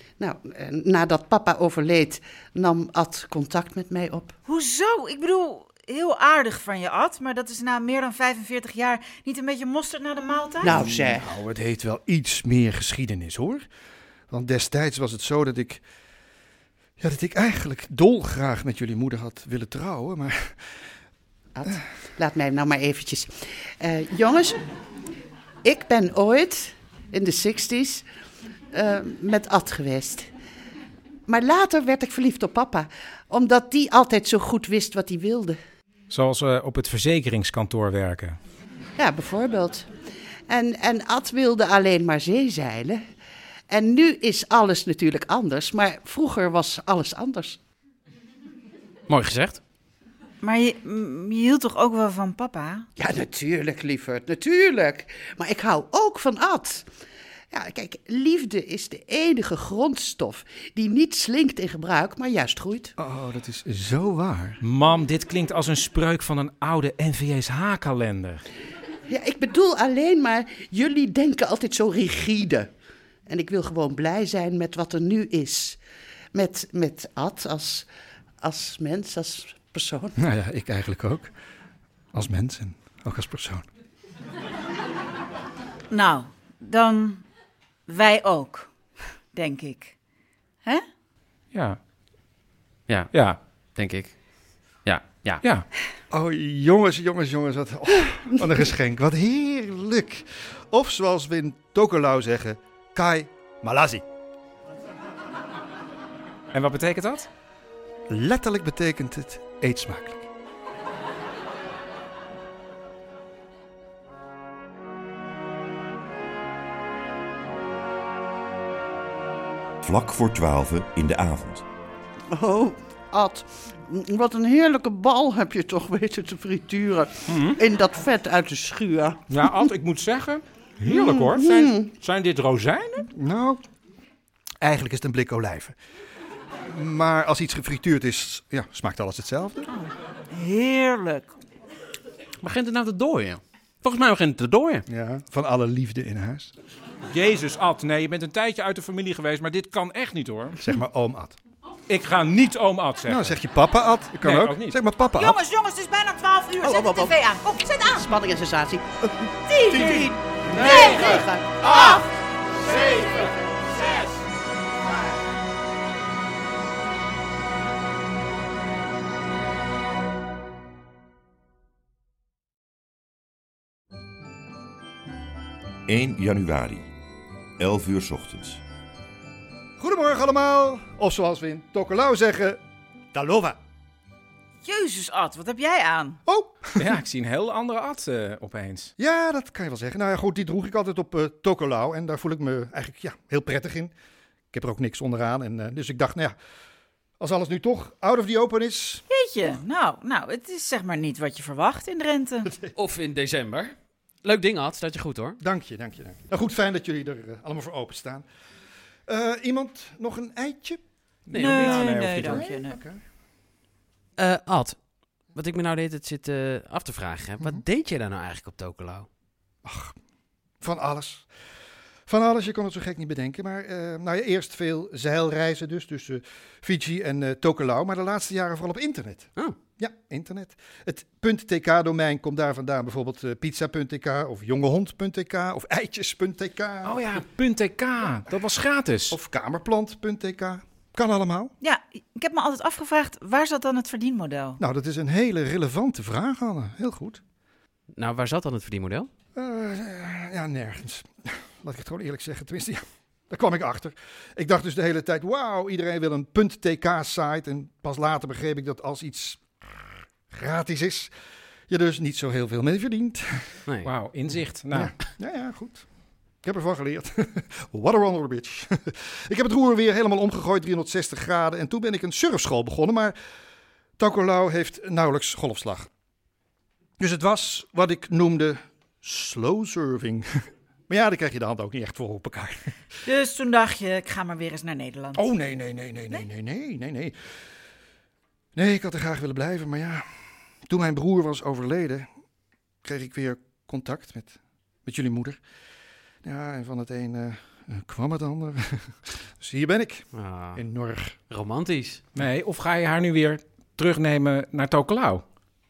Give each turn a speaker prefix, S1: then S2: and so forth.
S1: Nou, eh, nadat papa overleed, nam Ad contact met mij op.
S2: Hoezo? Ik bedoel, heel aardig van je, Ad. Maar dat is na meer dan 45 jaar niet een beetje mosterd naar de maaltijd?
S3: Nou, het heeft wel iets meer geschiedenis, hoor. Want destijds was het zo dat ik... Ja, dat ik eigenlijk dolgraag met jullie moeder had willen trouwen, maar...
S1: Ad, laat mij nou maar eventjes. Eh, jongens, ik ben ooit in de 60s eh, met Ad geweest. Maar later werd ik verliefd op papa, omdat die altijd zo goed wist wat hij wilde.
S4: Zoals eh, op het verzekeringskantoor werken.
S1: Ja, bijvoorbeeld. En, en Ad wilde alleen maar zeezeilen. En nu is alles natuurlijk anders, maar vroeger was alles anders.
S5: Mooi gezegd.
S2: Maar je, m, je hield toch ook wel van papa?
S1: Ja, natuurlijk, lieverd, natuurlijk. Maar ik hou ook van Ad. Ja, kijk, liefde is de enige grondstof die niet slinkt in gebruik, maar juist groeit.
S3: Oh, dat is zo waar.
S4: Mam, dit klinkt als een spreuk van een oude NVSH-kalender.
S1: Ja, ik bedoel alleen maar, jullie denken altijd zo rigide. En ik wil gewoon blij zijn met wat er nu is. Met, met Ad als, als mens, als persoon.
S3: Nou ja, ik eigenlijk ook. Als mens en ook als persoon.
S2: Nou, dan wij ook, denk ik. Hè?
S4: Ja.
S5: Ja.
S4: Ja.
S5: Denk ik. Ja. Ja.
S4: Ja.
S3: Oh, jongens, jongens, jongens. Wat, oh, wat een geschenk. Wat heerlijk. Of zoals we in Tokelau zeggen, Kai Malazi.
S4: En wat betekent dat?
S3: Letterlijk betekent het eet smakelijk.
S6: vlak voor twaalfen in de avond.
S1: Oh, Ad, wat een heerlijke bal heb je toch weten te frituren.
S3: Mhm.
S1: In dat vet uit de schuur.
S4: Ja, Nou, Ad, ik moet zeggen, heerlijk hoor. Zijn, zijn dit rozijnen?
S3: Nou, eigenlijk is het een blik olijven. Maar als iets gefrituurd is, ja, smaakt alles hetzelfde.
S5: Heerlijk. Begint het nou te dooien? Volgens mij begint het te dooien.
S3: Ja, van alle liefde in huis.
S4: Jezus, Ad, nee, je bent een tijdje uit de familie geweest, maar dit kan echt niet hoor.
S3: Zeg maar oom Ad.
S4: Ik ga niet oom Ad zeggen.
S3: Nou, zeg je papa Ad. Dat kan
S4: Nee,
S3: ook.
S4: ook niet.
S3: Zeg maar papa Ad.
S2: Jongens, jongens, het is bijna 12 uur.
S3: Oh,
S2: Zet de
S3: oh, oh,
S2: tv aan. Kom, zet aan.
S1: Spanning en sensatie.
S2: 10,
S1: 10,
S2: 9, 8,
S3: Ah.
S2: 7, 6.
S6: ...1 januari, 11 uur 's ochtends.
S3: Goedemorgen allemaal. Of zoals we in Tokelau zeggen, Talova.
S2: Jezus, Ad, wat heb jij aan?
S3: Oh.
S4: Ja, ik zie een heel andere Ad eh, opeens.
S3: Ja, dat kan je wel zeggen. Nou ja, goed, die droeg ik altijd op eh Tokelau. En daar voel ik me eigenlijk ja, heel prettig in. Ik heb er ook niks onderaan. En, eh, dus ik dacht, nou ja, als alles nu toch out of the open is...
S2: Jeetje, nou, nou, het is zeg maar niet wat je verwacht in Drenthe.
S5: Of in december. Leuk ding, Ad. Staat je goed, hoor.
S3: Dank je, dank je. Dank je. Nou goed, fijn dat jullie er eh, allemaal voor openstaan. Eh iemand nog een eitje?
S5: Nee, Nee, hoeft niet. nee, nee,
S3: hoeft niet,
S5: dank je,
S3: hoor.
S5: nee.
S3: Oké.
S5: Eh, Ad, wat ik me nou de hele tijd zit eh, af te vragen. hè. Wat deed jij daar nou eigenlijk op Tokelau?
S3: Van alles. Van alles, je kon het zo gek niet bedenken. Maar eh, nou ja, eerst veel zeilreizen dus tussen Fiji en eh, Tokelau. Maar de laatste jaren vooral op internet.
S4: Oh.
S3: Ja, internet. Het .tk-domein komt daar vandaan. Bijvoorbeeld eh, pizza.tk of jongehond.tk of eitjes.tk. Oh
S4: ja, .tk. Dat was gratis.
S3: Of kamerplant.tk. Kan allemaal.
S2: Ja, ik heb me altijd afgevraagd, waar zat dan het verdienmodel?
S3: Nou, dat is een hele relevante vraag, Anne. Heel goed.
S5: Nou, waar zat dan het verdienmodel?
S3: Eh, ja, nergens. Laat ik het gewoon eerlijk zeggen. Tenminste, ja, daar kwam ik achter. Ik dacht dus de hele tijd, wauw, iedereen wil een .tk-site. En pas later begreep ik dat als iets gratis is, je dus niet zo heel veel mee verdient.
S4: Wauw, inzicht. Nou,
S3: Ja. Ja, ja, goed. Ik heb ervan geleerd. What a wonderful bitch. ik heb het roer weer helemaal omgegooid, 360 graden. En toen ben ik een surfschool begonnen, maar Tokelau heeft nauwelijks golfslag. Dus het was wat ik noemde slow surfing. maar ja, daar krijg je de hand ook niet echt voor op elkaar.
S2: Dus toen dacht je, ik ga maar weer eens naar Nederland.
S3: Oh, nee, nee, nee, nee, nee, nee, nee, nee, nee. Nee, ik had er graag willen blijven, maar ja. Toen mijn broer was overleden, kreeg ik weer contact met, met jullie moeder. Ja, en van het een eh, kwam het ander. dus hier ben ik. In Norg.
S5: Romantisch.
S4: Nee, of ga je haar nu weer terugnemen naar Tokelau?